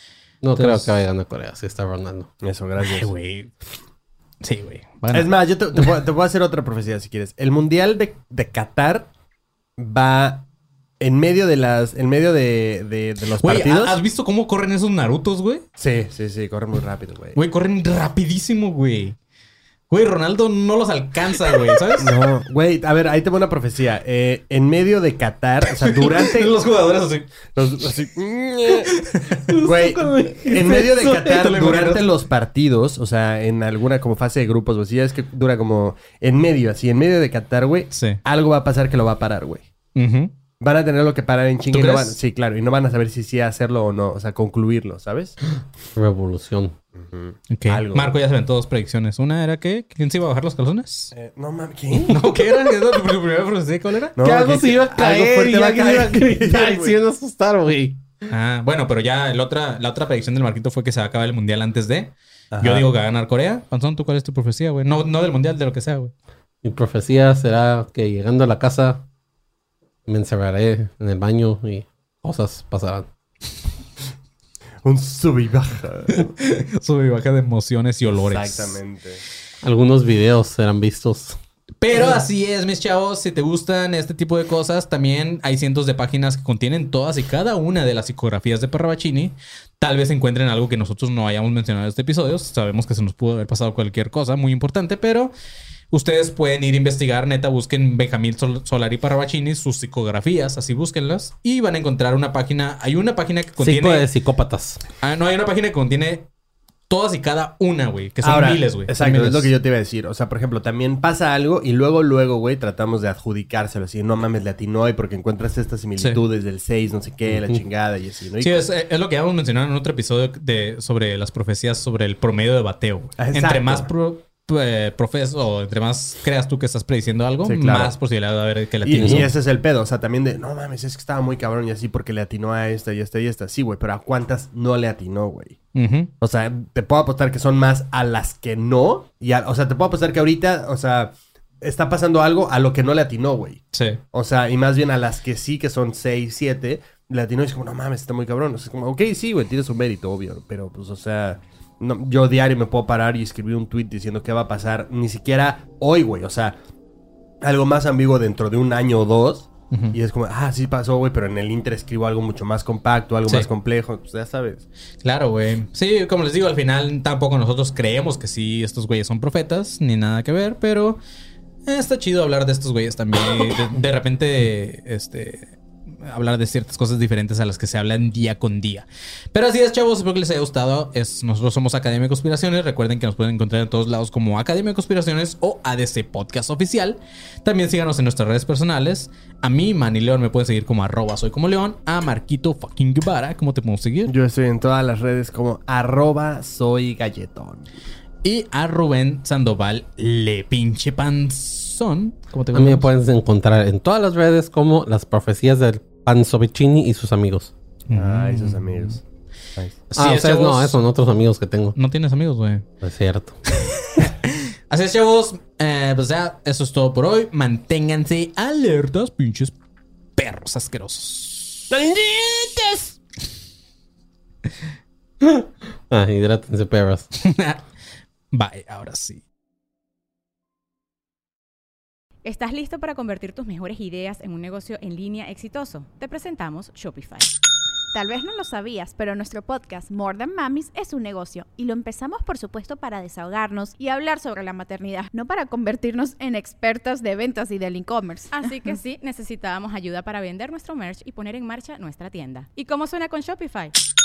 No Entonces- creo que vaya a ganar Corea, si está Ronaldo. Eso, gracias. Ay, güey. Sí, güey. Es más, yo te, te puedo hacer otra profecía si quieres. El mundial de, de Qatar va en medio de las, en medio de, de- de los Güey, partidos. ¿has visto cómo corren esos Narutos, güey? Sí, sí, sí, corre muy rápido, güey. Güey, corren rapidísimo, güey. Güey, Ronaldo no los alcanza, güey, ¿sabes? No, güey, a ver, ahí te voy una profecía. Eh, en medio de Qatar, o sea, durante los jugadores así. los- así, güey, en medio de Qatar, durante los partidos, o sea, en alguna como fase de grupos, o así, es que dura como en medio, así, en medio de Qatar, güey, Sí. algo va a pasar que lo va a parar, güey. Ujú. Van a tenerlo que parar en chinga sí, claro, y no van a saber si sí hacerlo o no, o sea, concluirlo, ¿sabes? Revolución. Algo. Marco ya se ven dos predicciones. Una era que ¿quién se iba a bajar los calzones? Eh, no mames, ¿qué? No, ¿qué era? ¿Qué era tu primera profecía? ¿Cuál era? No, que algo que- se iba a algo caer y va a alguien iba a caer. gritar y se iban a asustar, güey. Ah, bueno, pero ya el otra, la otra predicción del Marquito fue que se va a acabar el mundial antes de. Ajá. Yo digo que va a ganar Corea. Panzón, ¿tú cuál es tu profecía, güey? No, no del mundial, de lo que sea, güey. Mi profecía será que llegando a la casa me encerraré en el baño y cosas pasarán. Un sub y baja. Sube y baja de emociones y olores. Exactamente. Algunos videos serán vistos. Pero así es, mis chavos. Si te gustan este tipo de cosas, también hay cientos de páginas que contienen todas y cada una de las psicografías de Parravacini. Tal vez encuentren algo que nosotros no hayamos mencionado en este episodio. Sabemos que se nos pudo haber pasado cualquier cosa muy importante, pero ustedes pueden ir a investigar. Neta, busquen Benjamín Sol- Solari Parravacini, sus psicografías, así búsquenlas. Y van a encontrar una página. Hay una página que Cinco contiene. de psicópatas. Ah, no, hay una página que contiene todas y cada una, güey. Que son Ahora, miles, güey. Exacto, miles. es lo que yo te iba a decir. O sea, por ejemplo, también pasa algo y luego, luego, güey, tratamos de adjudicárselo. Así, no mames, le atinó y porque encuentras estas similitudes del 6, no sé qué, la chingada y así, ¿no? Y- Sí, es, es lo que habíamos mencionado en otro episodio de, sobre las profecías sobre el promedio de bateo. güey. Exacto. Entre más pro, eh, profes o entre más creas tú que estás prediciendo algo, Sí, claro. más posibilidad de haber que la Y, tienes. y ese es el pedo, o sea, también de, no mames, es que estaba muy cabrón y así porque le atinó a esta y esta y esta. Sí, güey, pero ¿a cuántas no le atinó, güey? O sea, te puedo apostar que son más a las que no. Y a- o sea, te puedo apostar que ahorita, o sea, está pasando algo a lo que no le atinó, güey. Sí. O sea, y más bien a las que sí, que son 6, 7, le atinó y es como, no mames, está muy cabrón. O sea, es como, ok, sí, güey, tiene su mérito, obvio. Pero, pues, o sea, no, yo diario me puedo parar y escribir un tweet diciendo qué va a pasar. Ni siquiera hoy, güey. O sea, algo más ambiguo dentro de un año o dos. Y es como, ah, sí pasó, güey, pero en el Inter escribo algo mucho más compacto, algo Sí. más complejo. Pues ya sabes. Claro, güey. Sí, como les digo, al final tampoco nosotros creemos que sí estos güeyes son profetas, ni nada que ver, pero eh, está chido hablar de estos güeyes también. De, de repente, este, hablar de ciertas cosas diferentes a las que se hablan día con día. Pero así es, chavos, espero que les haya gustado. Es, nosotros somos Academia de Conspiraciones. Recuerden que nos pueden encontrar en todos lados como Academia de Conspiraciones o ADC Podcast Oficial. También síganos en nuestras redes personales. A mí, Manny León, me pueden seguir como arroba soy como León. A Marquito fucking Guevara, ¿cómo te podemos seguir? Yo estoy en todas las redes como arroba soy galletón. Y a Rubén Sandoval, le pinche panzón. ¿Cómo te A mí me puedes encontrar en todas las redes como las profecías del Panzovicini y sus amigos. Ay, sus amigos. Ay. Así ah, es, ustedes chavos. no, esos son otros amigos que tengo. No tienes amigos, güey. Es cierto. Así es, chavos. Eh, pues ya, eso es todo por hoy. Manténganse alertas, pinches perros asquerosos. ¡Talindit! Ah, hidrátense, perros. Bye, ahora sí. ¿Estás listo para convertir tus mejores ideas en un negocio en línea exitoso? Te presentamos Shopify. Tal vez no lo sabías, pero nuestro podcast More Than Mamis es un negocio y lo empezamos por supuesto para desahogarnos y hablar sobre la maternidad, no para convertirnos en expertas de ventas y del e-commerce. Así que sí, necesitábamos ayuda para vender nuestro merch y poner en marcha nuestra tienda. ¿Y cómo suena con Shopify?